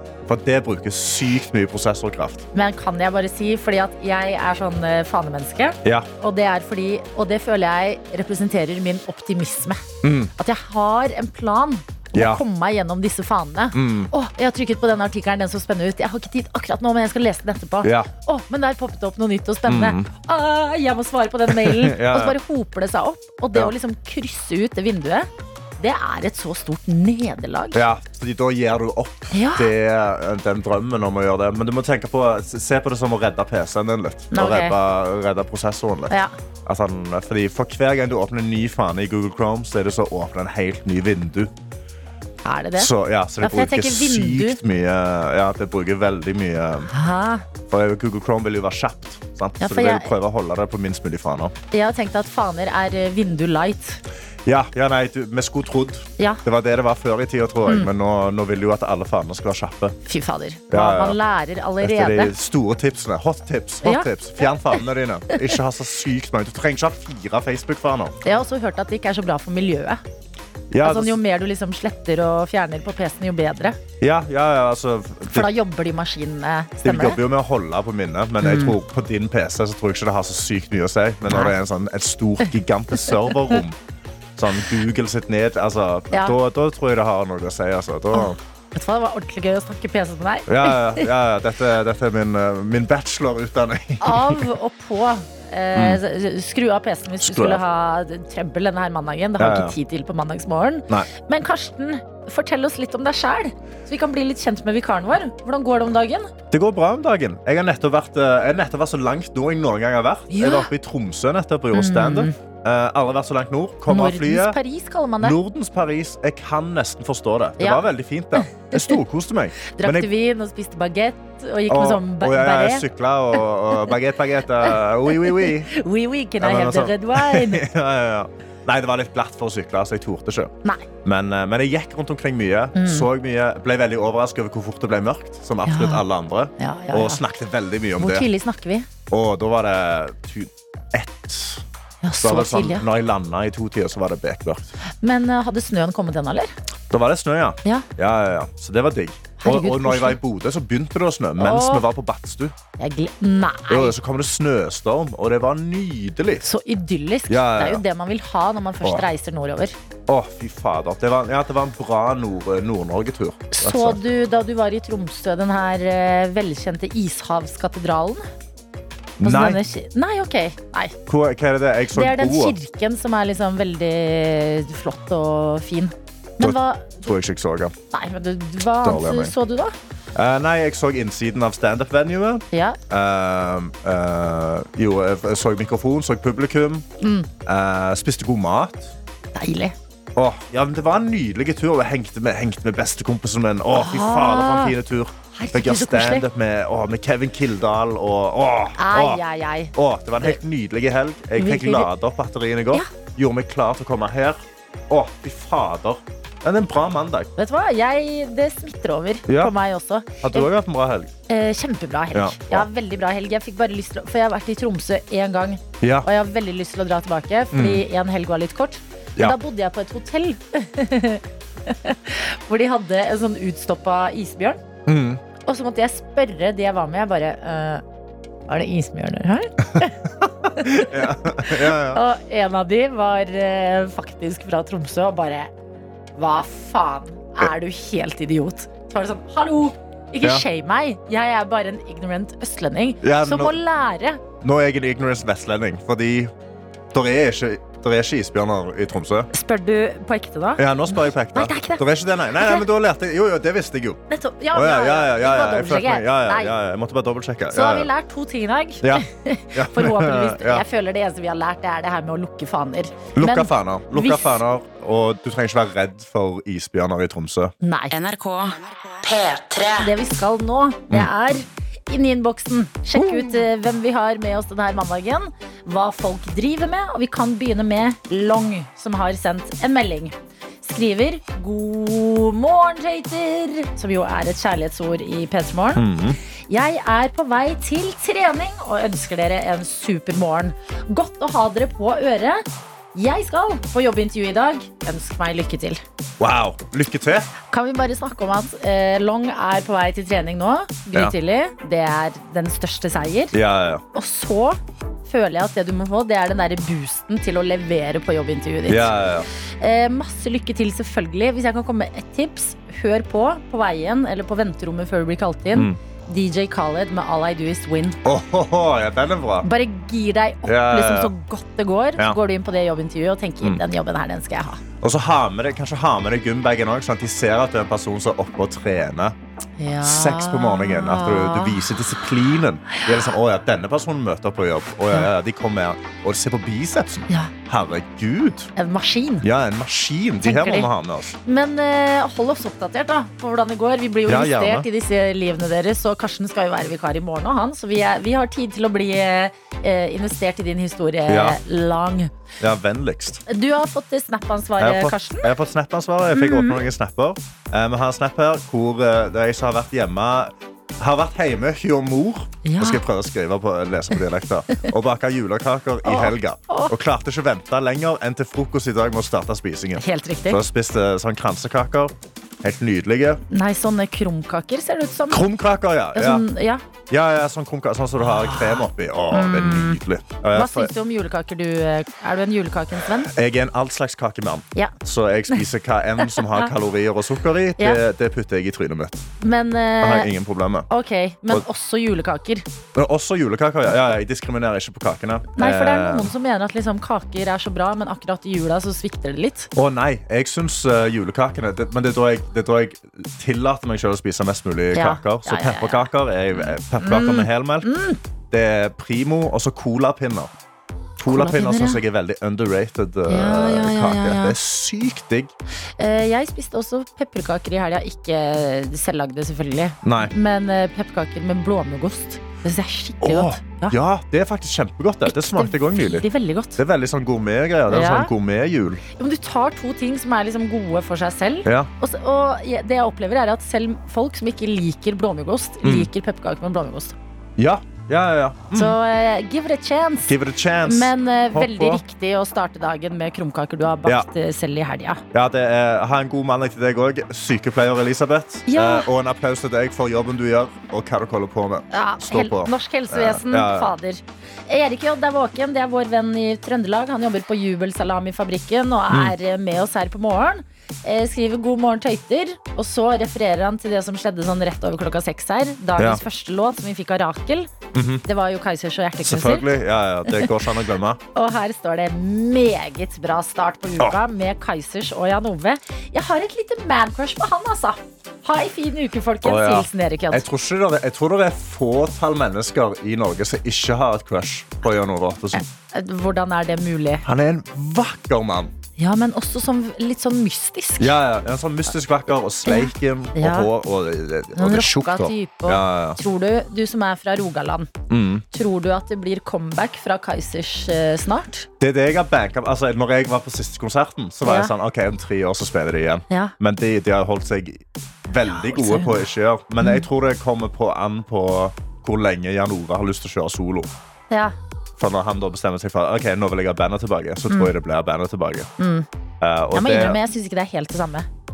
For det bruker sykt mye prosessorkraft. Men kan jeg bare si, fordi at jeg er sånn eh, fanemenneske, Ja. og det er fordi, og det føler jeg representerer min optimisme. Mm. At jeg har en plan om Ja. å komme meg gjennom disse fanene. Mm. Åh, jeg har trykket på den artikkelen, den så spennende ut. Jeg har ikke tid akkurat nå, men jeg skal lese den etterpå. Ja. Mm. Åh, men der poppet det opp noe nytt og spennende. Ah, jeg må svare på den mailen. Ja, ja. Og så bare hoper det seg opp. Og det Ja. å liksom krysse ut det vinduet, det er et så stort nederlag. Ja, fordi da gir du opp Ja. det, den drømmen om å gjøre det. Men du må tenke på, se på det som å redde PC-en din litt. Nå, Og ok. redde, redde prosessoren litt. Ja. At han, fordi for hver gang du åpner en ny fane i Google Chrome, så er det så å åpne en helt ny vindu. Er det det? Så, ja, så Ja, det for jeg bruker tenker vindu. sykt mye Ja, det bruker veldig mye Hæ? For Google Chrome vil jo være kjapt, sant? Ja, så for du vil jeg- jo prøve å holde det på minst mulig faner. Jeg har tenkt at faner er eh, vindu light. Ja, ja nei, du, vi skulle trodd. Ja. Mm. Det var det det var før i tida, tror jeg. Men nå, nå vil jo at alle faner skal være kjappe. Fy fader. Hva Ja, ja. man lærer Dette er allerede. de store tipsene. Hot tips. hot Ja. tips. Fjern fanene dine. Ikke ha så sykt mange. Du trenger ikke ha fire Facebook-faner. Jeg har også hørt at det ikke er så bra for miljøet. Ja, altså, jo mer du liksom sletter og fjerner på PC-en, jo bedre. ja, ja, ja, altså, For da jobber de maskinene. De Stemmer det? jobber Mm. jo med å holde på minnet, men jeg tror på din PC så tror jeg ikke det har så sykt mye å si. Men når det er en sånn, et stort, gigantisk serverrom, sånn Google sitt ned, altså, Ja. da, da tror jeg det har noe å si. Altså. Da, Vet du hva, Det var ordentlig gøy å snakke PC med deg. ja, ja, ja, ja, dette, dette er min, eh, min bachelorutdanning. Av og på. Eh, s- Skru av PC-en hvis du Mm. Skru skulle av. ha trøbbel denne her mandagen. Det har vi Ja, ja. ikke tid til på mandagsmorgen. Nei. Men Karsten, fortell oss litt om deg sjæl, så vi kan bli litt kjent med vikaren vår. Hvordan går det om dagen? Det går bra om dagen. Jeg har nettopp vært, eh, jeg har nettopp vært så langt nord jeg noen gang har vært. Ja. Mm. Jeg var oppe i Tromsø nettopp og gjorde standup. Eh, Alle har vært så langt nord. Kom av Nordens flyet. Paris, kaller man det. Nordens Paris. Jeg kan nesten forstå det. Det Ja. var veldig fint der. Jeg storkoste meg. Men Drakk jeg- du vin og spiste bagett og gikk med Og, sånn ba og jeg, jeg barret. sykla og, og baguette, baguette. uh, Oui, oui, oui. Oui, oui, can Ja, I men have the altså- red wine? ja, ja, ja. Nei, det var litt glatt for å sykle, så jeg torde ikke. Nei. Men, eh, men jeg gikk rundt omkring mye, Mm. så mye, ble veldig overrasket over hvor fort det ble mørkt, som absolutt Ja. alle andre, Ja, ja, og ja. snakket veldig mye om Hvor det. tidlig snakker vi? Og da var det tu- ett. Ja, Så så var det sånn, tidlig. ja. når jeg landa i to-tida, så var det bekmørkt. Men eh, hadde snøen kommet ennå, eller? Da var det snø, ja. Ja. Ja, ja, ja. Så det var digg. Og, Herregud, og når jeg var i koselig. Bodø, så begynte det å snø mens Åh. vi var på Badstue. Jeg gle- Jo, Nei, Så kom det snøstorm, og det var nydelig. så idyllisk. Ja, ja, Det er ja. jo det man vil ha når man først Åh. reiser nordover. Å, fy fader. Det var, ja, det var en bra Nord- Nord-Norge-tur. Altså. rett og Så slett. du da du var i Tromsø, den her eh, velkjente Ishavskatedralen? Altså Nei, denne ki- Nei, ok. Nei. hvor, hva er det? Jeg så Det er den broa. kirken som er liksom veldig flott og fin. Men hva Tror jeg ikke jeg så den. Nei, men du, hva Dårlig av meg. annet så du, da? Eh, nei, jeg så innsiden av standup-venuet. Ja. Ehm, eh, jo, jeg jeg så mikrofon, så publikum. Mm. Eh, spiste god mat. Deilig. Åh, ja, men det var en nydelig tur. og Jeg hengte med, hengte med bestekompisen min. Åh, fy fader, for en fin tur. Herregud, Fikk gjøre så koselig. standup med, åh, med Kevin Kildahl. Og, åh, Ai, åh. ai, ai. Åh, det var en helt nydelig helg. Jeg fikk Virkelig. lade opp batteriene i går. Gjorde meg klar til å komme her. Åh, fy fader. Men en bra mandag. Vet du hva? Jeg, det smitter over Ja. på meg også. Har du òg hatt en bra helg? Eh, kjempebra helg. Ja, Ja, bra. veldig bra helg. Jeg fikk bare lyst til å, For jeg har vært i Tromsø én gang, Ja. og jeg har veldig lyst til å dra tilbake, fordi en helg var litt kort. Men Mm. Ja. da bodde jeg på et hotell hvor de hadde en sånn utstoppa isbjørn. Mm. Og så måtte jeg spørre de jeg var med, jeg bare eh, Er det isbjørner her? ja, ja. Og en av de var eh, faktisk fra Tromsø og bare Hva faen? Er du helt idiot? Så var det sånn, hallo! Ikke Ja. shame meg. Jeg er bare en ignorant østlending Ja, som nå- må lære. Nå er jeg en ignorance vestlending, fordi der er ikke, der er ikke isbjørner i Tromsø. Spør du på ekte, da? Ja, nå spør jeg på ekte. Nei, det er ikke det. Der er ikke det, nei. Nei, nei, men da lærte jeg. Jo, jo, det visste jeg jo. Nettopp. Å, ja, ja, ja, ja, ja, Vi må jeg følte meg- ja, dobbeltsjekke. ja, ja, Nei. ja, jeg måtte bare dobbeltsjekke. Så har vi Ja, lært to ting i dag. ja. Ja. Forhåpentligvis. Ja. Jeg føler det eneste vi har lært, det er det her med å lukke faner. Lukka Men- faner. Lukka Hvis- faner. Og du trenger ikke være redd for isbjørner i Tromsø. Nei. NRK P3 Det vi skal nå, det Mm. er inn i innboksen. Oh. Sjekk ut eh, hvem vi har med oss denne mandagen. Hva folk driver med. Og vi kan begynne med Long, som har sendt en melding. Skriver 'God morgen, Tater', som jo er et kjærlighetsord i P3 Morgen. Jeg er på vei til trening og ønsker dere en super morgen. Godt å ha dere på øret. Jeg skal på jobbintervju i dag. Ønsk meg lykke til. Wow! Lykke til. Kan vi bare snakke om at eh, Long er på vei til trening nå. Ja. Grytidlig. Det er den største seier. Ja, ja, ja. Og så føler jeg at det du må få, det er den derre boosten til å levere på jobbintervjuet ditt. ja, ja, ja. Eh, masse lykke til, selvfølgelig. Hvis jeg kan komme med ett tips, hør på på veien eller på venterommet før du blir kalt inn. Mm. DJ Khaled med All I Do Is Win. Åhåhå, ja, den er bra. Bare gir deg opp Ja, ja, ja. Liksom, så godt det går. Ja. Mm. Så går du inn på det jobbintervjuet og tenker den jobben her, den skal jeg ha. Og så ha med deg, kanskje ha med deg gymbagen òg, sånn at de ser at du er en person som er oppe og trener. Ja. Seks på morgenen. At du, du viser disiplinen. De er liksom, å, ja, denne personen møter opp på jobb. Å, ja, ja, de kommer her. Og se på bicepsen. Ja. Herregud. En maskin. Ja, en maskin. De her Tenker de. må vi ha med oss. Men eh, hold oss oppdatert da på hvordan det går. Vi blir jo Ja, investert gjerne. i disse livene deres, og Karsten skal jo være vikar i morgen òg, han. Så vi, er, vi har tid til å bli eh, eh, investert i din historie Ja. lang. Ja, vennligst. Du har fått eh, Jeg Snap-ansvaret, har fått, Karsten. Mm. jeg har fått Snap-ansvaret. Jeg fikk åpne noen snapper. Eh, Vi har en snap her hvor eh, det er jeg som har vært hjemme har vært hjemme hos jo mor. Ja. Nå skal jeg prøve å skrive på, lese på dialekt. her. Og baka julekaker i helga. Og klarte ikke å vente lenger enn til frokost i dag med å starte spisingen. Helt riktig. Så jeg spiste sånn kransekaker. Helt nydelige. Nei, sånne krumkaker ser det ut som. Krumkaker, ja. Ja, ja. sånn, ja. ja, ja sånn, krumkaker, sånn som du har krem oppi. Å, det er nydelig. Og Mm. Hva jeg- syns du om julekaker, du? eh, Er du en julekakens venn? Jeg er en all slags kakemann. Ja. Så jeg spiser hva enn som har kalorier og sukker i. Ja. Det, det putter jeg i trynet mitt. Men Det har eh, jeg ingen problemer med. Ok, men Og- også julekaker. Men også julekaker. Ja, ja, jeg diskriminerer ikke på kakene. Nei, for det er Eh, noen som mener at liksom, kaker er så bra, men akkurat i jula så svikter det litt. Å nei, jeg syns eh, julekakene det, Men det er da jeg, det er da jeg tillater meg selv å spise mest mulig Ja. kaker. Ja, Mm. Så ja, ja. pepperkaker er eh, pepperkaker med helmelk. Det er primo, og så colapinner. Colapinner, Colapinner ja. syns jeg er veldig underrated eh, Ja, ja, ja, kake. ja, ja. Det er sykt digg. Eh, Jeg spiste også pepperkaker i helga. Ikke selvlagde, selvfølgelig. Nei. Men eh, pepperkaker med blåmuggost. Det synes jeg er skikkelig Åh, godt. ja. det er faktisk kjempegodt. Det, det smakte jeg òg nylig. Veldig, veldig godt. Det er veldig sånn gourmetgreier. Det er Ja. sånn gourmetjul. Jo, men du tar to ting som er liksom gode for seg selv. Ja. Og, s- og jeg- det jeg opplever, er at selv folk som ikke liker blåmuggost, liker pepperkaker med blåmuggost. Ja. ja, ja, ja. Mm. Så eh, give it a chance. Give it a chance. Men eh, Hopp veldig på. riktig å starte dagen med krumkaker du har bakt eh, selv i helga. Ja, det er, ha en god mandag til deg òg, sykepleier Elisabeth. Ja. Eh, og en applaus til deg for jobben du gjør, og hva du holder på med. Ja, Stå hel på. norsk helsevesen, Ja, ja, ja. fader. Erik J. er våken, Mm. det er vår venn i Trøndelag. Han jobber på Jubelsalamifabrikken og er eh, med oss her på morgen. eh, skriver 'God morgen, tøyter', og så refererer han til det som skjedde sånn rett over klokka seks her. Dagens Ja. Mhm. første låt som vi fikk av Rakel. Det var jo Kaizers og hjerteknusser. Selvfølgelig. Ja, ja, det går ikke an å glemme. Og her står det 'meget bra start på uka' med Kaizers og Jan Ove. Jeg har et lite mancrush på han, altså. Ha ei fin uke, folkens. Å, ja. Hilsen Erik Jeg Jønsson. tror, ikke det, jeg tror det er fåtall mennesker i Norge som ikke har et crush på Jan Ove Ottesen. Eh, Hvordan er det mulig? Han er en vakker mann. Ja, men også som litt sånn mystisk. Ja, ja, en sånn mystisk vakker og sleiken og Ja. hår. Og, og, det- og Noen det er Sånn rocka tjukt hår. type. og- Ja, ja, Mm. ja. Tror du, du som er fra Rogaland, tror du at det blir comeback fra Kaizers eh, snart? Det er det jeg har banka altså, Når jeg var på siste konserten, Så var jeg Ja. sånn OK, om tre år så spiller de igjen. Ja. Men de, de har holdt seg veldig gode på å ikke gjøre. Men Mm. jeg tror det kommer på an på hvor lenge Jan Ove har lyst til å kjøre solo. Ja. For når han da bestemmer seg for Ok, nå vil jeg ha bandet tilbake, så Mm. tror jeg det blir bandet tilbake. Eh, og Jeg må det- innrømme, jeg syns ikke det er helt det samme.